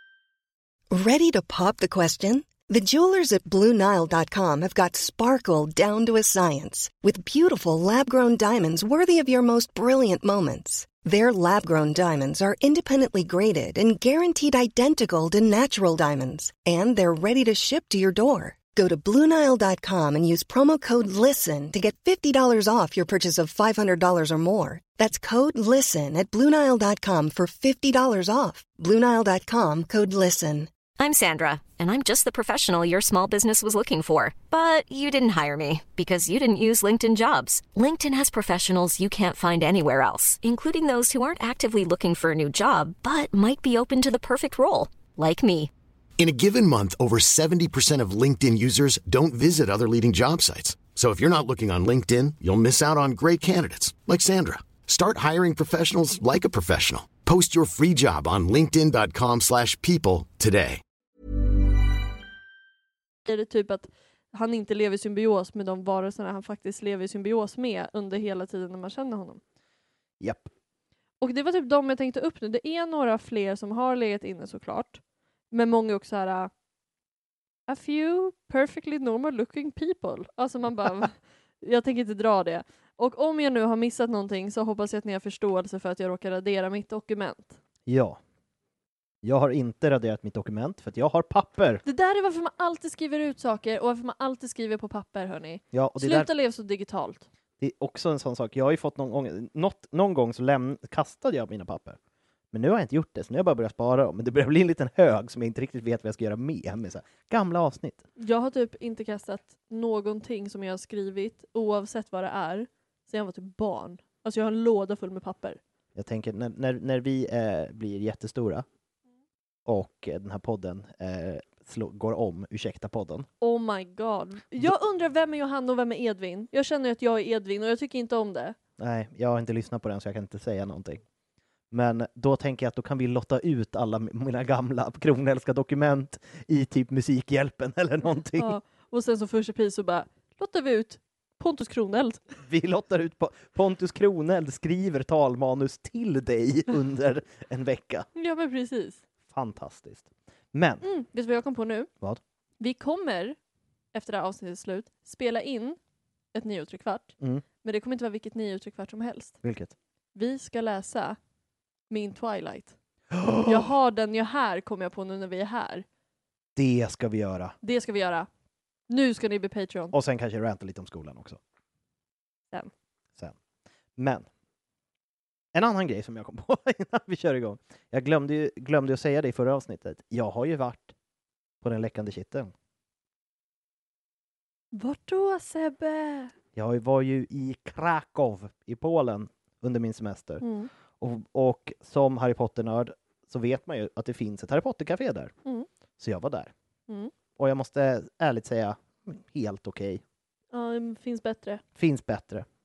Ready to pop the question? The jewelers at BlueNile.com have got sparkle down to a science with beautiful lab grown diamonds worthy of your most brilliant moments. Their lab grown diamonds are independently graded and guaranteed identical to natural diamonds, and they're ready to ship to your door. Go to BlueNile.com and use promo code LISTEN to get $50 off your purchase of $500 or more. That's code LISTEN at BlueNile.com for $50 off. BlueNile.com code LISTEN. I'm Sandra, and I'm just the professional your small business was looking for. But you didn't hire me because you didn't use LinkedIn jobs. LinkedIn has professionals you can't find anywhere else, including those who aren't actively looking for a new job but might be open to the perfect role, like me. In a given month, over 70% of LinkedIn users don't visit other leading job sites. So if you're not looking on LinkedIn, you'll miss out on great candidates like Sandra. Start hiring professionals like a professional. Post your free job on linkedin.com/people today. Är det typ att han inte lever i symbios med de varelserna han faktiskt lever i symbios med under hela tiden när man känner honom. Japp. Och det var typ de jag tänkte upp nu. Det är några fler som har legat inne såklart. Men många också här. uh, A few perfectly normal looking people. Alltså man bara, jag tänker inte dra det. Och om jag nu har missat någonting så hoppas jag att ni har förståelse för att jag råkar radera mitt dokument. Ja. Jag har inte raderat mitt dokument för att jag har papper. Det där är varför man alltid skriver ut saker och varför man alltid skriver på papper hörni. Ja, och det, Sluta där, leva så digitalt. det är också en sån sak. Jag har ju fått någon gång, något, någon gång så läm, kastade jag mina papper. Men nu har jag inte gjort det, så nu har jag bara börjat spara dem. Men det börjar bli en liten hög som jag inte riktigt vet vad jag ska göra med. med så här, gamla avsnitt. Jag har typ inte kastat någonting som jag har skrivit, oavsett vad det är, sen jag var typ barn. Alltså jag har en låda full med papper. Jag tänker när, när, när vi eh, blir jättestora och eh, den här podden eh, slå, går om, ursäkta podden. Oh my god. Jag undrar vem är Johanna och vem är Edvin? Jag känner att jag är Edvin och jag tycker inte om det. Nej, jag har inte lyssnat på den så jag kan inte säga någonting. Men då tänker jag att då kan vi lotta ut alla mi- mina gamla kronälska dokument i typ Musikhjälpen eller någonting. Ja. Och sen som första pris så bara lottar vi ut Pontus Kroneld. Vi lottar ut på Pontus Kroneld skriver talmanus till dig under en vecka. Ja men precis. Fantastiskt. Men, Mm. Vet du vad jag kom på nu? Vad? Vi kommer, efter det här avsnittets slut, spela in ett nio och kvart. Mm. Men det kommer inte vara vilket nio och kvart som helst. vilket? Vi ska läsa min Twilight. Jag har den jag här, kommer jag på nu när vi är här. Det ska vi göra. Det ska vi göra. Nu ska ni bli Patreon. Och sen kanske ranta lite om skolan också. Sen. Sen. Men. En annan grej som jag kom på innan vi kör igång. Jag glömde ju, glömde att säga det i förra avsnittet. Jag har ju varit på den läckande kitteln. Vart då Sebbe? Jag var ju i Krakow i Polen under min semester. Mm. Och, och som Harry Potter-nörd så vet man ju att det finns ett Harry Potter-café där. Mm. Så jag var där. Mm. Och jag måste ärligt säga, helt okej. Ja, det finns bättre. Finns bättre.